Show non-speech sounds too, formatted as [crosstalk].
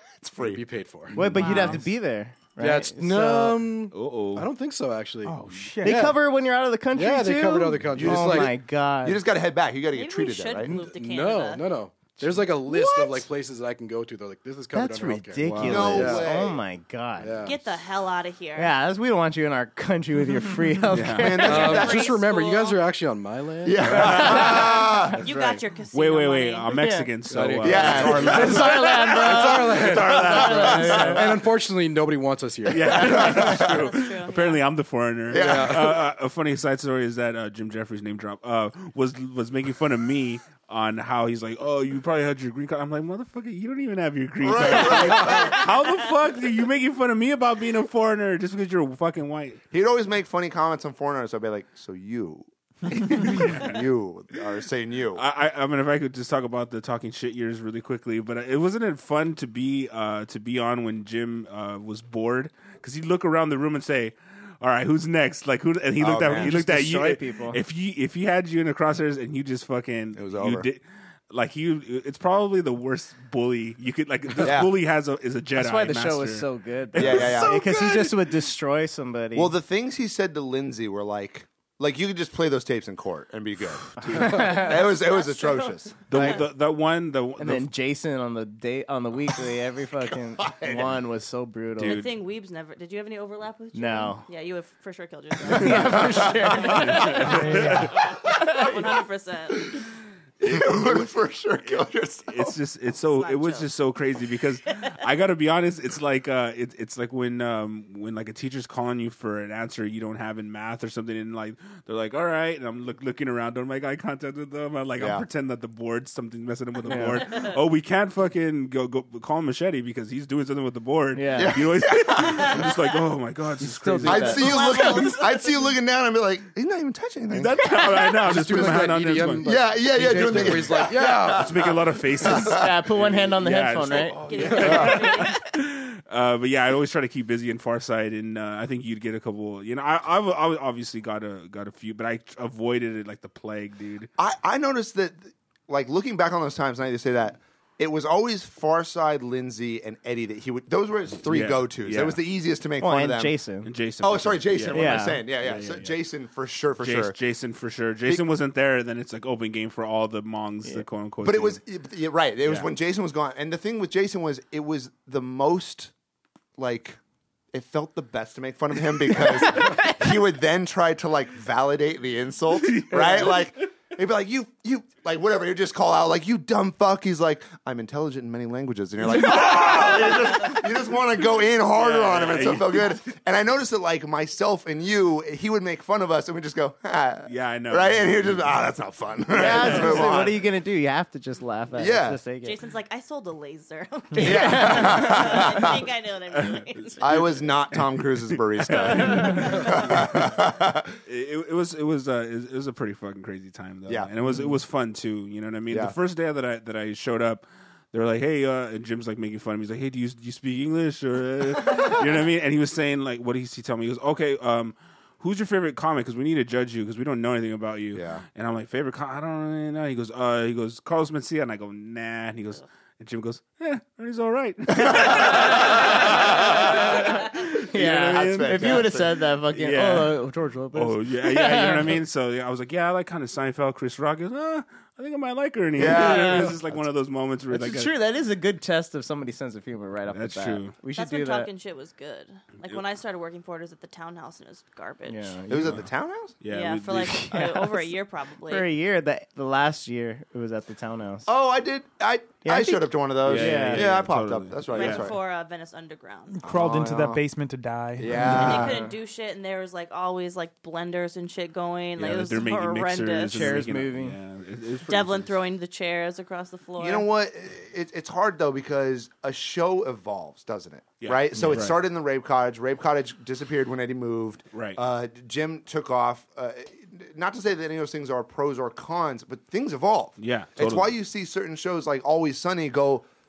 it's it'd free. be paid for. Wait, but you'd have to be there. [laughs] Right? Yeah, it's So- um, Uh-oh. I don't think so. Actually. [laughs] Oh shit! They Yeah. cover when you're out of the country. Yeah, they too? covered other countries. Oh It's like- my god! You just got to head back. You got to Maybe get treated we should there, right? move to No, Canada. no, no. There's like a list of like places that I can go to. They're like, this is covered That's under healthcare. ridiculous. Wow. No Oh way. my god! Yeah, Yeah. Get the hell out of here. that's, we don't want you in our country with your [laughs] free healthcare. Man, that's, Um, that's- just remember, you guys Preschool. are actually on my land. yeah, [laughs] [laughs] you got your casino. Wait, wait, wait. money. I'm Mexican, so uh, yeah. [laughs] it's our land, bro. It's our land. And unfortunately, nobody wants us here. [laughs] That's true. Apparently, I'm the foreigner. Yeah. Uh, uh, a funny side story is that uh, Jim Jeffries name drop uh, was was making fun of me on how he's like, "Oh, you probably had your green card." I'm like, "Motherfucker, you don't even have your green card. [laughs] how the fuck are you making fun of me about being a foreigner just because you're fucking white?" He'd always make funny comments on foreigners. I'd be like, so [laughs] you, [laughs] you are saying you. I, I, I mean, if I could just talk about the talking shit years really quickly, but it wasn't it fun to be uh, to be on when Jim uh, was bored because he'd look around the room and say. All right, who's next? Like who? And he looked Oh, at man. he looked Just at you. destroy people. If you if he had you in the crosshairs and you just fucking It was you over. did- like you, it's probably the worst bully you could like. This Yeah. bully has a is a Jedi. That's why the show master. was [laughs] so good. Yeah, yeah, yeah. So Because he just would destroy somebody. Well, the things he said to Lindsay were like, like you could just play those tapes in court and [laughs] be good. it was it was [laughs] atrocious. the, the that one the, and the then Jason on the day on the weekly, every fucking one was so brutal. The Dude. thing Weeb's never. Did you have any overlap with? Jim? No. Yeah, you have for sure [laughs] killed yourself. Yeah, for sure. One hundred percent. You would for sure kill yourself. it's just [laughs] it's so Oh. not it was joke. just so crazy because [laughs] I gotta be honest, it's like uh it, it's like when um when like a teacher's calling you for an answer you don't have in math or something and like they're like, All right, and I'm look, looking around, don't make eye contact with them. I'm like, Yeah. I'll pretend that the board something's messing up with the board. Oh, we can't fucking go go call machete because he's doing something with the board. Yeah. Yeah. You know it's- I'm just like, Oh my god, this is still crazy. do I'd that. see you looking. I'd see you looking down and be like, he's not even touching anything. [laughs] That's how I know I'm Just just doing putting my like hand that on EDM, this one. like, yeah, yeah, yeah. DJ Doing thing where the, he's like, yeah. It's making a lot of faces. yeah, put one hand on the Yeah, oh, headphone, just like, right? Get it. Uh, but yeah, I always try to keep busy in Farsight, and uh, I think you'd get a couple. You know, I, I've, I've obviously got a got a few, but I avoided it like the plague, dude. I, I noticed that, like looking back on those times, now that you say that, it was always Farside, Lindsay, and Eddie that he would. Those were his three Yeah, go tos. yeah. That was the easiest to make Well, fun of and them. Jason. And Jason. Oh, sorry, Jason. What am I Yeah. saying? Yeah, yeah. so Jason for sure, for Jason, sure. Jason for sure. Jason wasn't there. Then it's like open game for all the Mongs, the quote unquote. But it team. was it- yeah, right. It was Yeah. when Jason was gone, and the thing with Jason was it was the most like it felt the best to make fun of him because he would then try to like validate the insult, right? Like he'd be like, "You, you, like whatever." He'd just call out like, "You dumb fuck." He's like, "I'm intelligent in many languages," and you're like, "Ah!" you just, want to go in harder Yeah, on him, and yeah, so it you- felt good. And I noticed that like myself and you, he would make fun of us, and we just go, ah. Yeah, I know. right?" And he would just, "Ah, that's not fun." Right? [laughs] Yeah, I was Let's gonna [laughs] move say, on. what are you gonna do? You have to just laugh at. it. Yeah. Just take it. Jason's like, I sold a laser. [laughs] Yeah. I think I know what [laughs] I'm doing. I was not Tom Cruise's barista. it, it was it was uh, it was a pretty fucking crazy time though. Yeah. Mm-hmm. and it was it was fun too. You know what I mean? Yeah. The first day that I that I showed up. They were like, "Hey," uh, and Jim's like making fun of me. He's like, "Hey, do you do you speak English?" Or uh, you know what I mean? And he was saying like, "What did he tell me?" He goes, "Okay, um, who's your favorite comic? Because we need to judge you because we don't know anything about you." Yeah. And I'm like, "Favorite comic? I don't really know." He goes, "Uh," he goes, "Carlos Mencia," and I go, "Nah." And he goes, and Jim goes, "Yeah, he's all right." [laughs] yeah. that's if you would fantastic. have said that, fucking Yeah. oh uh, George Lopez. Oh [laughs] yeah, yeah. You know what [laughs] I mean? So yeah, I was like, yeah, I like kind of Seinfeld. Chris Rock is, ah, I think I might like her. And [laughs] Yeah. it's just like one of those moments where That's like, true. That is a good test of somebody's sense of humor right off That's the bat. true. We should That's do when that. talking shit was good. Like when I started working for it, it was at the townhouse and it was garbage. yeah. it was at the townhouse? yeah, Yeah, we- for [laughs] like uh, over a year probably. For a year, the the last year it was at the townhouse. Oh, I did. I Yeah, I, I showed think- up to one of those. Yeah, Yeah, yeah, yeah, I popped totally. up. That's right. right That's right. before uh, Venice Underground. Oh, Crawled into yeah. that basement to die. [laughs] Yeah. Ah. they couldn't do shit, and there was like always like blenders and shit going. Like yeah, it was they're making mixers, horrendous. and Chairs making- moving. Yeah, it, it was pretty Devlin crazy. throwing the chairs across the floor. You know what? It, it's hard though because a show evolves, doesn't it? Yeah. Right. So Yeah. it Right. started in the Rape Cottage. Rape Cottage disappeared when Eddie moved. Right. Uh, Jim took off. Uh, not to say that any of those things are pros or cons, but things evolve. Yeah, It's totally. why you see certain shows like Always Sunny go